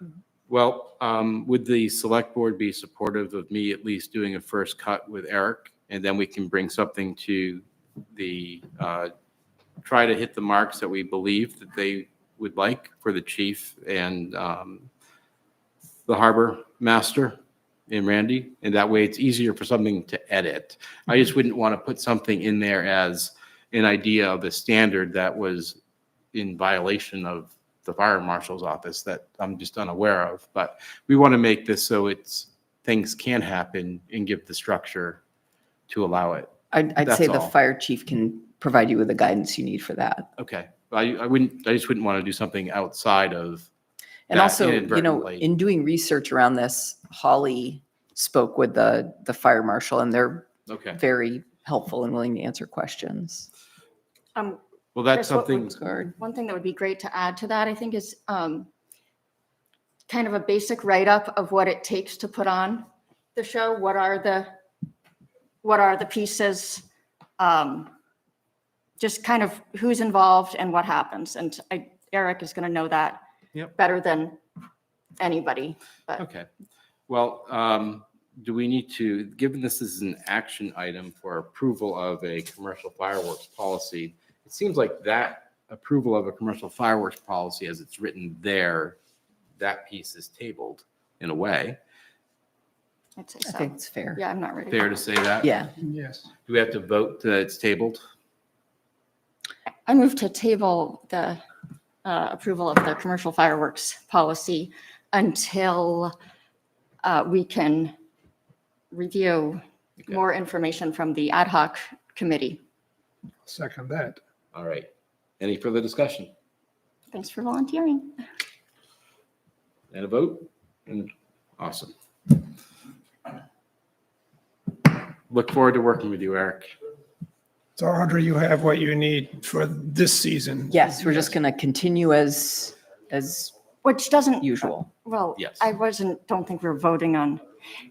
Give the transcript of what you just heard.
Well, um, would the select board be supportive of me at least doing a first cut with Eric? And then we can bring something to the, uh, try to hit the marks that we believe that they would like for the chief and um, the harbor master and Randy. And that way it's easier for something to edit. I just wouldn't want to put something in there as an idea of a standard that was in violation of the fire marshal's office that I'm just unaware of. But we want to make this so it's, things can happen and give the structure to allow it. I'd, I'd say That's the all. fire chief can provide you with the guidance you need for that. Okay. I, I wouldn't, I just wouldn't want to do something outside of, And That also, you know, inadvertently- in doing research around this, Holly spoke with the, the fire marshal and they're okay. very helpful and willing to answer questions. Um, Well, that's Chris, what something, would- One thing that would be great to add to that, I think, is um, kind of a basic write-up of what it takes to put on the show. What are the, what are the pieces? um, Just kind of who's involved and what happens. And I- Eric is going to know that Yep. better than anybody. okay. Well, um, do we need to, given this is an action item for approval of a commercial fireworks policy, it seems like that approval of a commercial fireworks policy as it's written there, that piece is tabled in a way. I'd say I think so. it's fair. Yeah, I'm not ready. Fair to say that? Yeah. Yes. Do we have to vote that it's tabled? I move to table the uh, approval of the commercial fireworks policy until uh, we can review Okay. more information from the ad hoc committee. Second that. All right. Any further discussion? Thanks for volunteering. And a vote? And awesome. Look forward to working with you, Eric. So Audrey, you have what you need for this season. Yes, we're just going to continue as, as Which doesn't, usual. well, Yes. I wasn't, don't think we're voting on.